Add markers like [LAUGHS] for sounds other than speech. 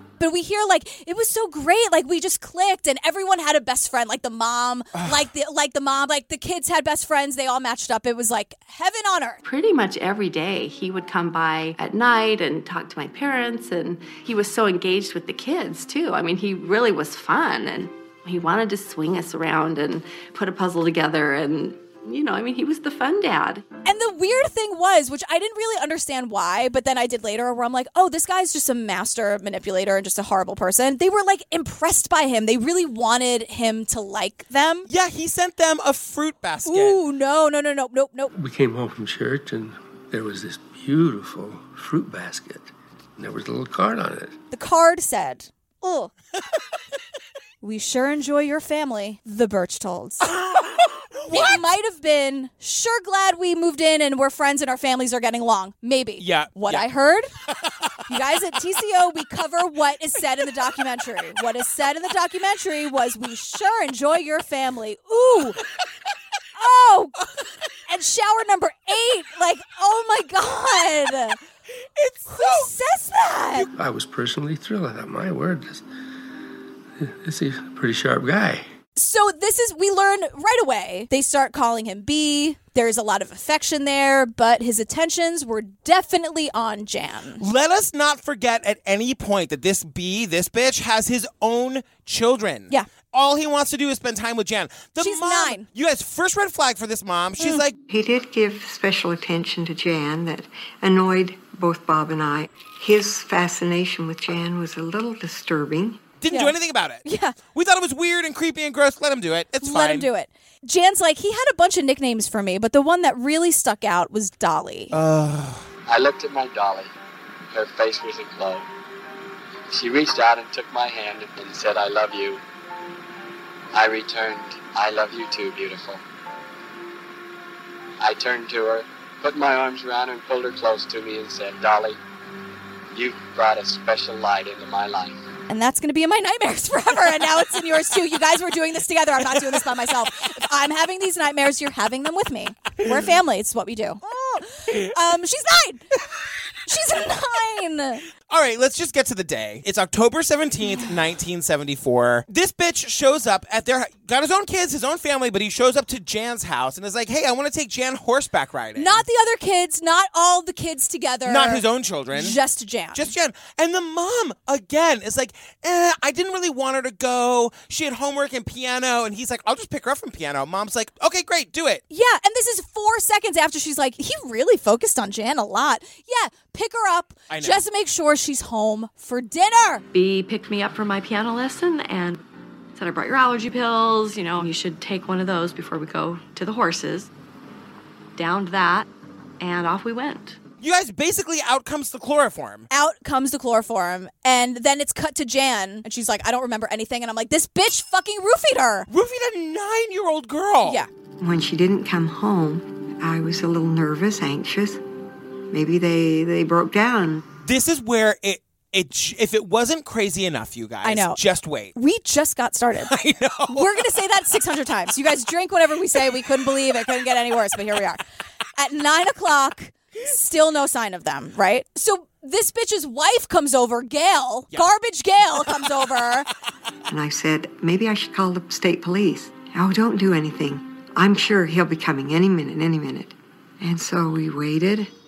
But we hear like it was so great, like we just clicked, and everyone had a best friend, like the [SIGHS] mom, like the like the mom, like the kids had best friends. They all matched up. It was like heaven on earth. pretty much every day he would come by at night and talk to my parents and he was so engaged with the kids too i mean he really was fun and he wanted to swing us around and put a puzzle together and you know i mean he was the fun dad And the weird thing was, which I didn't really understand why, but then I did later, where I'm like, oh, this guy's just a master manipulator and just a horrible person. They were like impressed by him. They really wanted him to like them. Yeah, he sent them a fruit basket. Ooh, no, no, no, no, nope, nope. We came home from church, and there was this beautiful fruit basket, and there was a little card on it. The card said, [LAUGHS] "Ugh, we sure enjoy your family." The Birchtolds. it might have been sure glad we moved in and we're friends and our families are getting along. Maybe. Yeah, What yeah. I [LAUGHS] heard. you guys at TCO, we cover what is said in the documentary. What is said in the documentary was we sure enjoy your family. Ooh. Oh. And shower number eight. Like, oh my God. It's Who says that? I was personally thrilled. I thought, my word, this, this is a pretty sharp guy. So this is we learn right away. They start calling him B. There's a lot of affection there, but his attentions were definitely on Jan. Let us not forget at any point that this B, this bitch, has his own children. Yeah. All he wants to do is spend time with Jan. The She's mom, nine. You guys, first red flag for this mom. She's like, He did give special attention to Jan that annoyed both Bob and I. His fascination with Jan was a little disturbing. didn't do anything about it. Yeah. We thought it was weird and creepy and gross. Let him do it. It's fine. Let him do it. Jan's like, he had a bunch of nicknames for me, but the one that really stuck out was Dolly. Uh. I looked at my dolly. Her face was aglow. She reached out and took my hand and said, I love you. I returned, I love you too, beautiful. I turned to her, put my arms around her, and pulled her close to me and said, Dolly, you've brought a special light into my life. And that's going to be in my nightmares [LAUGHS] forever. And now it's in yours too. You guys were doing this together. I'm not doing this by myself. If I'm having these nightmares, you're having them with me. We're a family. It's what [LAUGHS] we do. Um, she's nine. She's [LAUGHS] nine. All right, let's just get to the day. It's October 17th, [SIGHS] 1974. This bitch shows up at their got his own kids, his own family, but he shows up to Jan's house and is like, "Hey, I want to take Jan horseback riding." Not the other kids, not all the kids together. Not his own children. Just Jan. Just Jan. And the mom again is like, eh, "I didn't really want her to go. She had homework and piano." And he's like, "I'll just pick her up from piano." Mom's like, "Okay, great. Do it." Yeah, and this is four seconds after she's like, he really focused on Jan a lot. Yeah, pick her up I know. just to make sure she's home for dinner. B picked me up from my piano lesson and said, I brought your allergy pills. You know, you should take one of those before we go to the horses. Downed that, and off we went. You guys, basically, out comes the chloroform. Out comes the chloroform, and then it's cut to Jan, and she's like, I don't remember anything. And I'm like, this bitch fucking roofied her. Roofied a nine year old girl. Yeah. When she didn't come home, I was a little nervous, anxious. Maybe they, they broke down. This is where it it if it wasn't crazy enough, you guys. I know. Just wait. We just got started. [LAUGHS] I know. We're going to say that 600 times. You guys drink whatever we say. We couldn't believe it. Couldn't get any worse, but here we are. At nine o'clock, still no sign of them, right? So this bitch's wife comes over, Gail, garbage Gail comes over. And I said, maybe I should call the state police. Oh, don't do anything. I'm sure he'll be coming any minute, any minute. And so we waited.